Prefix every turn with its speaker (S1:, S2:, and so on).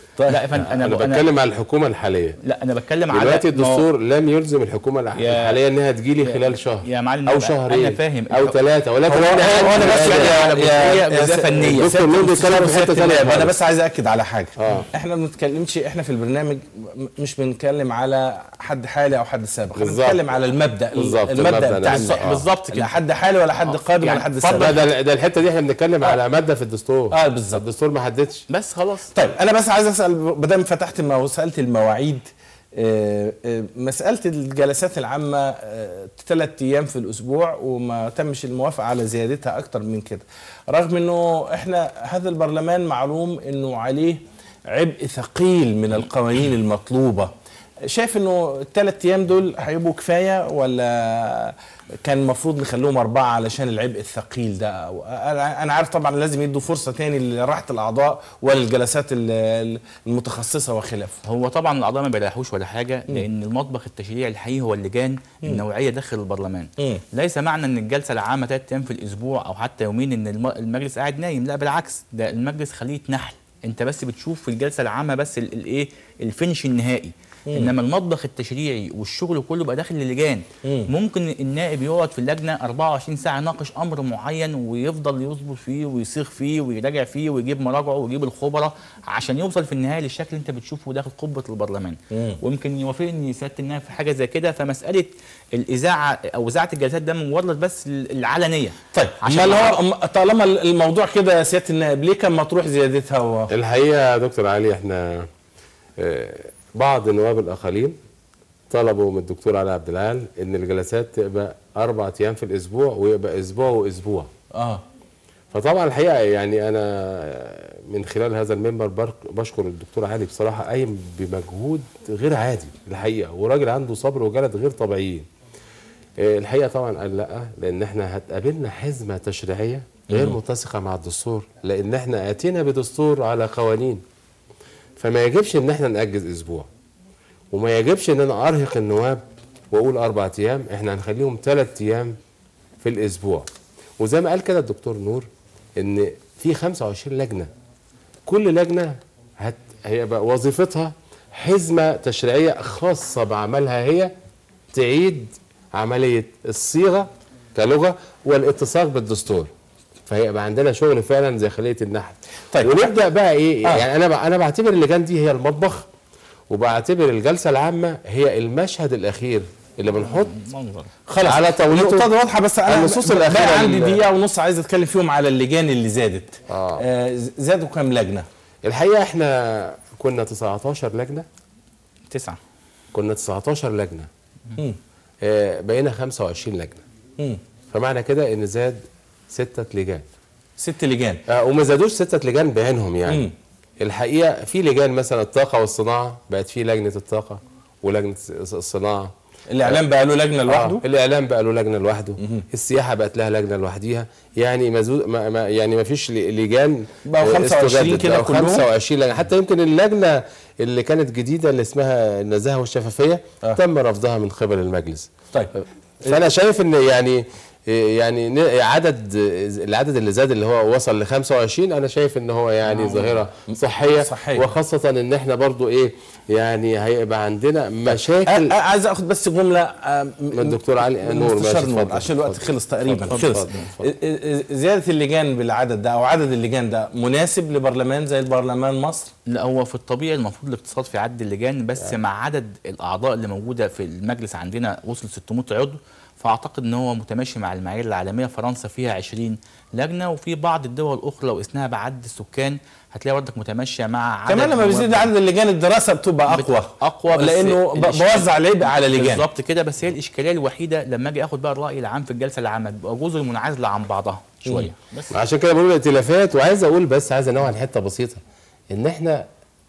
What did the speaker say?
S1: بقى
S2: لا يا فندم أنا أنا
S1: بتكلم على الحكومة الحالية
S2: لا أنا بتكلم على
S1: دلوقتي
S2: ما
S1: الدستور لم يلزم
S2: الحكومة
S1: الحالية إنها تجيلي
S2: يا-
S1: خلال شهر
S2: يا معلم
S1: أو
S2: أنا-
S1: شهرين
S2: أنا فاهم.
S1: أو ثلاثة ولكن
S3: هو- أنا بس يعني
S2: يا-
S1: دكتور بيتكلم في حتة ثانية
S3: النائب،
S1: أنا.
S3: بس عايز اكد على حاجة
S1: آه.
S3: إحنا ما بنتكلمش إحنا في البرنامج مش بنتكلم على حد حالي أو حد سابق
S1: إحنا.
S3: بنتكلم على
S1: المبدأ
S3: المبدأ
S1: المبدأ
S3: بتاع
S1: نفسه.
S3: الص-
S1: آه.
S2: بالظبط كده
S3: لا حد حالي ولا حد قادم
S2: يعني
S3: ولا حد
S2: اتفضل.
S1: لا
S3: سابق
S1: ده ده الحتة دي إحنا بنتكلم على ماده في الدستور
S3: آه بالظبط
S1: الدستور ما حددش
S2: بس خلاص
S3: طيب أنا بس عايز اسال بدل فتحت المو... سألت المواعيد آه، آه، مساله الجلسات العامة ثلاث أيام في الأسبوع وما تمش الموافقة على زيادتها أكتر من كده. رغم إنه إحنا هذا البرلمان معلوم إنه عليه عبء ثقيل من القوانين المطلوبة. شايف إنه الثلاث أيام دول هيبقوا كفاية ولا كان المفروض نخليهم أربعة علشان العبء الثقيل ده؟ أو أنا عارف طبعا لازم يدوا فرصة تاني لراحة الأعضاء وللجلسات ال- المتخصصة وخلافه.
S2: هو طبعا الأعضاء ما بيريحوش ولا حاجة لأن المطبخ التشريعي الحقيقي هو اللجان النوعية داخل البرلمان.
S3: مم.
S2: ليس معنى إن الجلسة العامة ثلاث أيام في الأسبوع أو حتى يومين إن الم- المجلس قاعد نايم لا بالعكس ده المجلس خليه نحل. أنت بس بتشوف في الجلسة العامة بس ال- الايه الفينش النهائي. إنما المطبخ التشريعي والشغل كله بقى داخل اللجان
S3: مم.
S2: ممكن النائب يقعد في اللجنة 24 ساعة يناقش أمر معين ويفضل يصبر فيه ويصيغ فيه ويراجع فيه ويجيب مراجعه ويجيب الخبراء عشان يوصل في النهاية للشكل اللي انت بتشوفه داخل قبة البرلمان
S3: مم.
S2: ويمكن يوافقني سيادة النائب في حاجة زي كده فمسألة الإذاعة أو إذاعة الجلسات ده مجرد بس العلنية
S3: طيب
S2: عشان
S3: هو طالما الموضوع كده يا سيادة النائب ليه كان مطروح زيادتها و...
S1: الحقيقة يا دكتور علي إحنا آه، بعض النواب الآخرين طلبوا من الدكتور علي عبد العال إن الجلسات تبقى أربع أيام في الأسبوع ويبقى أسبوع وأسبوع.
S3: آه.
S1: فطبعا الحقيقة يعني أنا من خلال هذا المنبر بشكر الدكتور علي بصراحة قايم بمجهود غير عادي الحقيقة وراجل عنده صبر وجلد غير طبيعيين. آه، الحقيقة طبعا قال لأ لأن إحنا هتقابلنا حزمة تشريعية غير متسقة مع الدستور لأن إحنا أتينا بدستور على قوانين. فما يجبش إن إحنا نأجز أسبوع. وما يجبش إن أنا أرهق النواب وأقول أربع أيام إحنا هنخليهم ثلاث أيام في الأسبوع. وزي ما قال كده الدكتور نور إن في 25 لجنة. كل لجنة هت هيبقى وظيفتها حزمة تشريعية خاصة بعملها هي تعيد عملية الصيغة كلغة والاتساق بالدستور. فهيبقى عندنا شغل فعلا زي خلية النحل
S3: طيب.
S1: ونبدأ بقى إيه
S3: آه.
S1: يعني أنا أنا بعتبر اللجان دي هي المطبخ وبعتبر الجلسة العامة هي المشهد الأخير اللي بنحط
S2: منظر
S3: خلاص
S1: على طاولته
S3: النقطة واضحة بس أنا
S1: النصوص
S3: بقى
S1: الأخيرة
S3: عندي دقيقة ونص عايز أتكلم فيهم على اللجان اللي زادت
S1: آه.
S3: آه زادوا كام لجنة؟
S1: الحقيقة إحنا كنا 19 لجنة
S2: تسعة
S1: كنا 19 لجنة
S3: مم.
S1: آه، بقينا 25 لجنة
S3: مم.
S1: فمعنى كده إن زاد ستة لجان.
S3: ست لجان.
S1: آه، وما زادوش ستة لجان بعينهم يعني.
S3: مم.
S1: الحقيقة في لجان مثلا الطاقة والصناعة بقت في لجنة الطاقة ولجنة الص- الصناعة.
S3: الإعلام بقى له لجنة لوحده؟
S1: آه الإعلام بقى له لجنة لوحده. السياحة بقت لها لجنة لوحديها. يعني مزود ما ما يعني ما فيش لجان
S3: بقوا
S1: آه،
S3: 25
S1: استجدت.
S3: كده كلهم؟
S1: 25 لجنة. حتى يمكن اللجنة اللي كانت جديدة اللي اسمها النزاهة والشفافية
S3: آه.
S1: تم رفضها من قبل المجلس.
S3: طيب.
S1: فأنا شايف إن يعني يعني ن- عدد العدد اللي زاد اللي هو وصل ل 25 أنا شايف إن هو يعني ظاهرة صحية,
S3: صحية.
S1: وخاصة إن إحنا برضو إيه يعني هيبقى عندنا مشاكل
S3: أ- أ- عايز آخد بس جملة آه،
S1: من الدكتور علي نور
S3: عشان الوقت. خلص تقريبا
S1: اتفضل،
S3: خلص. إ- إ- زيادة اللجان بالعدد ده أو عدد اللجان ده مناسب لبرلمان زي البرلمان مصر
S2: لا هو في الطبيعي المفروض الاقتصاد في عد اللجان بس مع عدد الأعضاء اللي موجودة في المجلس عندنا وصل 600 عضو فأعتقد إن هو متماشي مع المعايير العالمية. فرنسا فيها 20 لجنة وفي بعض الدول الاخرى لو قسناها بعد السكان هتلاقي برضك متماشية مع عدد
S3: كمان لما بيزيد عدد اللجان الدراسة بتبقى
S2: أقوى. أقوى بس لأنه
S3: بوزع العبء على لجان.
S2: بالظبط كده. بس هي الإشكالية الوحيدة لما أجي آخد بقى الرأي العام في الجلسة العامه بيبقى جزر منعزله عن بعضها شوية. بس
S1: عشان كده بقول الائتلافات وعايز أقول بس عايز انوه عن حتة بسيطة إن إحنا